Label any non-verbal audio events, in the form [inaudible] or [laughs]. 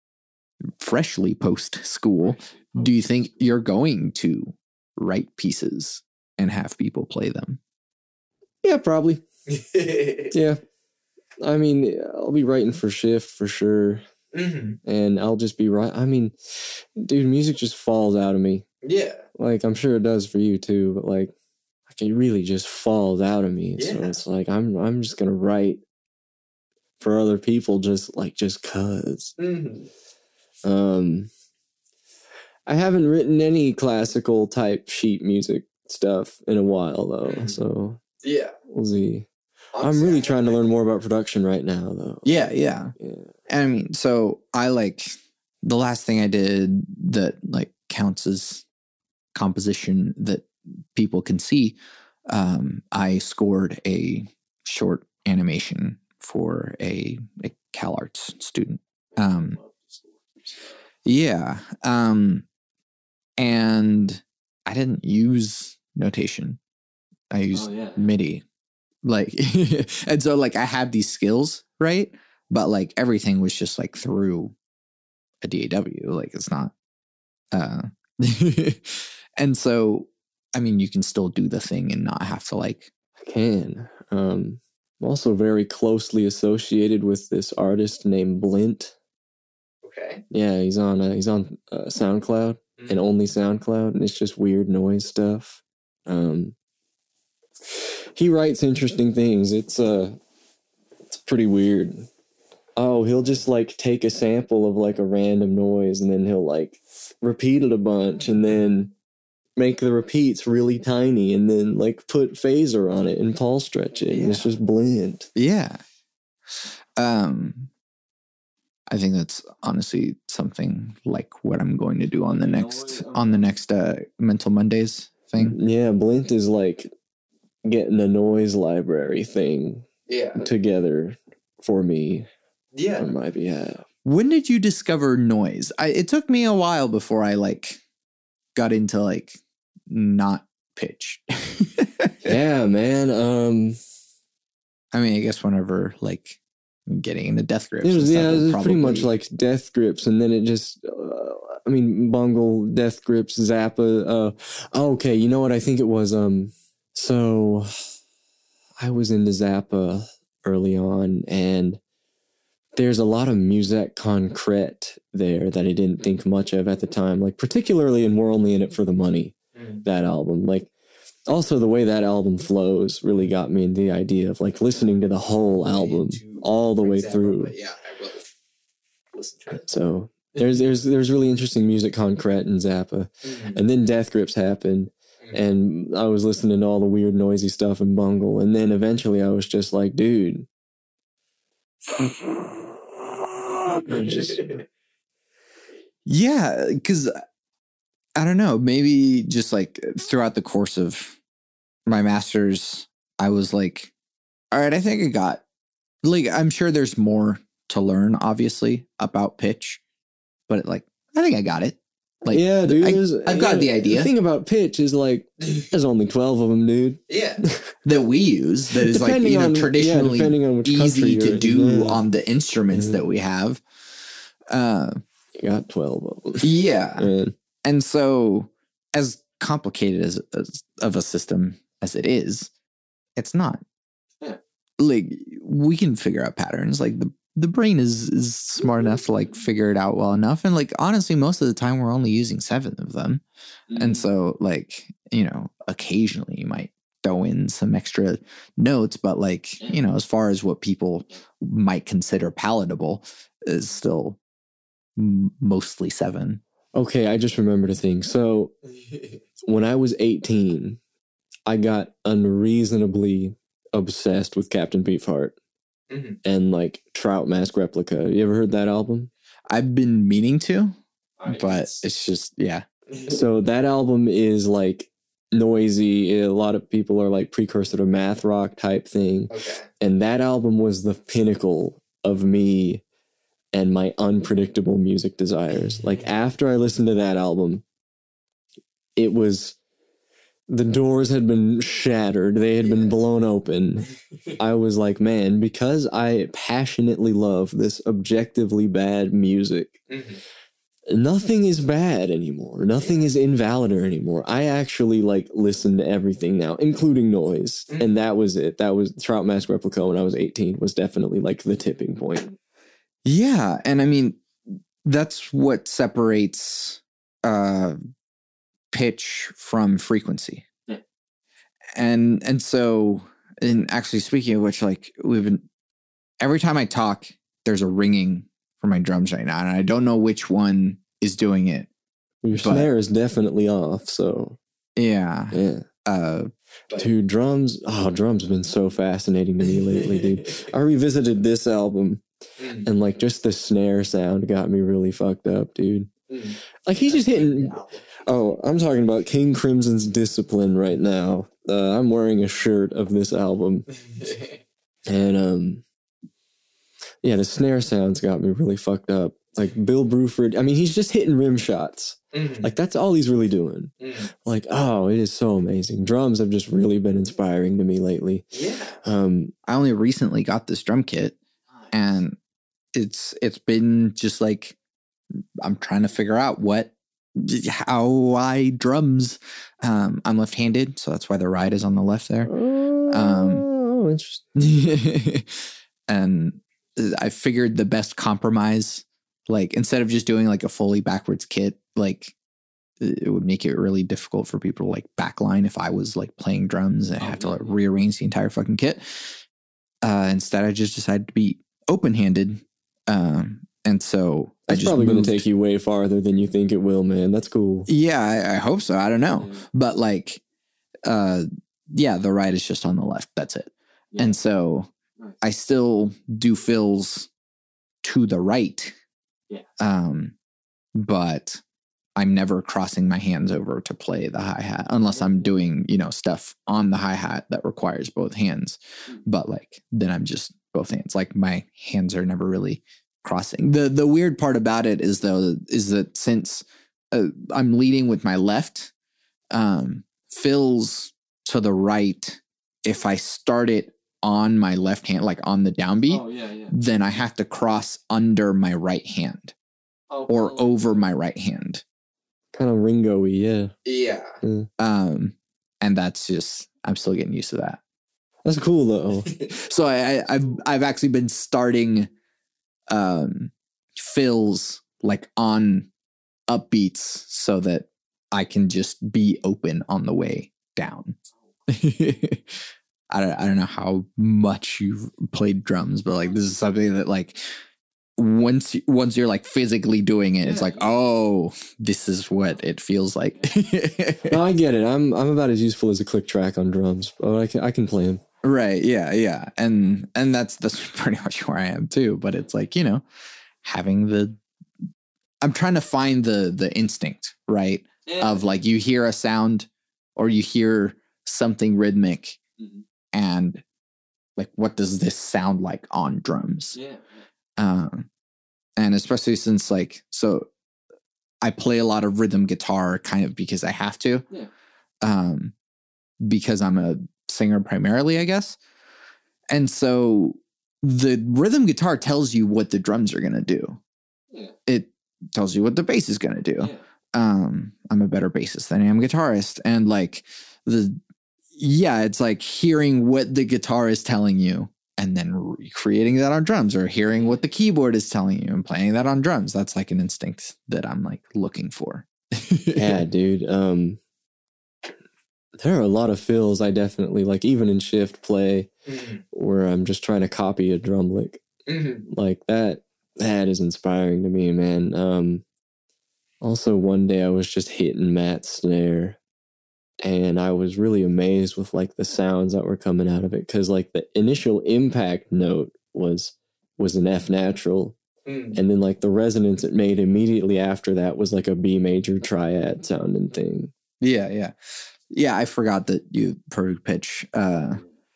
freshly post school do you think you're going to write pieces and have people play them Yeah, probably. [laughs] yeah. I mean, I'll be writing for shift for sure. Mm-hmm. And I'll just be right. I mean, dude, music just falls out of me. Yeah. Like, I'm sure it does for you too, but like, like it really just falls out of me. So Yeah. it's like, I'm, I'm just going to write for other people just like, just cause. Mm-hmm. Um, I haven't written any classical type sheet music stuff in a while though. Mhm. So Yeah. we'll see. I'm Honestly, really trying to learn more about production right now though. Yeah, yeah. Yeah. I mean, so I like the last thing I did that like counts as composition that people can see. Um, I scored a short animation for a, a Cal Arts student. Um, yeah. Um, and I didn't use notation. I used yeah. MIDI. Like, [laughs] and so like I had these skills, right? But like everything was just like through a DAW. Like it's not, uh, [laughs] and so, I mean, you can still do the thing and not have to like, I can. Um, I'm also very closely associated with this artist named Blint. Okay. Yeah, he's on uh, he's on uh, SoundCloud and Mhm. only SoundCloud, and it's just weird noise stuff. Um, he writes interesting things. It's uh, it's pretty weird. Oh, he'll just like take a sample of like a random noise, and then he'll like repeat it a bunch, and then make the repeats really tiny, and then like put phaser on it and Paulstretch it. And it's just blend. yeah. Um, I think that's honestly something like what I'm going to do on the next on the next uh, Mental Mondays thing. Yeah, Blint is like getting a noise library thing Yeah. together for me Yeah. on my behalf. When did you discover noise? I, it took me a while before I like got into like not pitch. [laughs] Yeah, man. Um, I mean, I guess whenever like getting into death grips. it was stuff yeah, it was pretty much like Death Grips, and then it just. Uh, I mean, Bungle, Death Grips, Zappa. Uh, oh, okay, you know what? I think it was. Um, so I was into Zappa early on, and there's a lot of musique concrete there that I didn't think much of at the time. Like particularly in "We're Only in It for the Money." Mm. that album. Like also the way that album flows really got me into the idea of like listening to the whole album all the way through. yeah, I will listen to it. So there's there's there's really interesting musique concrete and Zappa. Mhm. And then Death Grips happened Mhm. and I was listening to all the weird noisy stuff in Bungle and then eventually I was just like, dude. Just- [laughs] Yeah, because I don't know, maybe just like throughout the course of my master's, I was like, all right, I think I got like I'm sure there's more to learn, obviously, about pitch, but like I think I got it. Like yeah, dude. I, I've got yeah, the idea. The thing about pitch is like there's only twelve of them, dude. [laughs] yeah. [laughs] that we use that is like you know on- yeah, traditionally depending on easy to in, do yeah. on the instruments Yeah. that we have. Uh, You got twelve of them. yeah, [laughs] Man. and so as complicated as, as of a system as it is, it's not. Yeah. Like we can figure out patterns. Like the the brain is is smart enough to like figure it out well enough. And like honestly, most of the time we're only using seven of them. And mm. so, like, you know, occasionally you might throw in some extra notes, but like, you know, as far as what people might consider palatable is still m- mostly seven. Okay, I just remembered a thing. So [laughs] when I was 18, I got unreasonably obsessed with Captain Beefheart Mhm. and like Trout Mask Replica. You ever heard that album? I've been meaning to, I- but it's just, yeah. So that album is like noisy. A lot of people are like precursor to math rock type thing. okay. And that album was the pinnacle of me and my unpredictable music desires. Like after I listened to that album, it was the doors had been shattered, they had been blown open. I was like, man, because I passionately love this objectively bad music, Mhm. nothing is bad anymore. Nothing is invalid anymore. I actually like listen to everything now, including noise. Mm. And that was it. That was Trout Mask Replica when I was 18 was definitely like the tipping point. Yeah, and I mean that's what separates uh pitch from frequency. Yeah. And and so and actually speaking of which like we've been every time I talk there's a ringing for my drums right now and I don't know which one is doing it. Your But- snare is definitely off. So, Yeah. yeah. Uh Dude, drums. Oh, drums have been so fascinating to me lately, dude. I revisited this album Mm. and like just the snare sound got me really fucked up, dude. Mm. Like he's just hitting. Yeah. Oh, I'm talking about King Crimson's Discipline right now. Uh, I'm wearing a shirt of this album, [laughs] and um, yeah, the snare sounds got me really fucked up. Like Bill Bruford, I mean, he's just hitting rim shots. Mm. Like that's all he's really doing. Mm. Like, oh, it is so amazing. Drums have just really been inspiring to me lately. Yeah. Um, I only recently got this drum kit and it's it's been just like I'm trying to figure out what how I drums. Um, I'm left-handed, so that's why the ride is on the left there. oh, interesting. [laughs] and I figured the best compromise, like instead of just doing like a fully backwards kit, like it would make it really difficult for people to like backline if I was like playing drums and I Oh, have to like rearrange the entire fucking kit. Uh, instead, I just decided to be open handed. Um, and so I That's just probably going to take you way farther than you think it will, man. That's cool. Yeah, I, I hope so. I don't know, Mm. but like, uh, yeah, the right is just on the left. That's it. Yeah. And so Nice. I still do fills to the right. Yeah. Um, but I'm never crossing my hands over to play the hi hat unless I'm doing, you know, stuff on the hi hat that requires both hands. Mm. But like then I'm just both hands. Like my hands are never really crossing. The the weird part about it is though is that since uh, I'm leading with my left, um, fills to the right. If I start it on my left hand, like on the downbeat, Oh yeah, yeah. then I have to cross under my right hand Oh, or oh, over my right hand. Kind of Ringo-y, yeah. Yeah. Um, and that's just I'm still getting used to that. That's cool though. [laughs] So I, I I've I've actually been starting um fills like on upbeats so that I can just be open on the way down. [laughs] I don't I don't know how much you've played drums, but like this is something that like once you, once you're like physically doing it, it's like, oh, this is what it feels like. [laughs] no, I get it. I'm I'm about as useful as a click track on drums, but I can I can play them. Right. Yeah. Yeah. And and that's that's [laughs] pretty much where I am too. But it's like you know, having the, I'm trying to find the the instinct right yeah. of like you hear a sound or you hear something rhythmic, Mhm. and like what does this sound like on drums? yeah. Um, and especially since like so, I play a lot of rhythm guitar kind of because I have to. Yeah. Um, because I'm a singer primarily, I guess. And so the rhythm guitar tells you what the drums are going to do. Yeah. It tells you what the bass is going to do. Yeah. Um, I'm a better bassist than I am guitarist. And like the, yeah, it's like hearing what the guitar is telling you and then recreating that on drums or hearing what the keyboard is telling you and playing that on drums. That's like an instinct that I'm like looking for. [laughs] Yeah, dude. Um, there are a lot of fills I definitely like, even in shift play, Mhm. where I'm just trying to copy a drum lick Mhm. like that. That is inspiring to me, man. Um, also, one day I was just hitting Matt's snare, and I was really amazed with like the sounds that were coming out of it because like the initial impact note was was an F natural, Mhm. and then like the resonance it made immediately after that was like a B major triad sounding thing. Yeah, yeah. Yeah, I forgot that you perfect pitch. Uh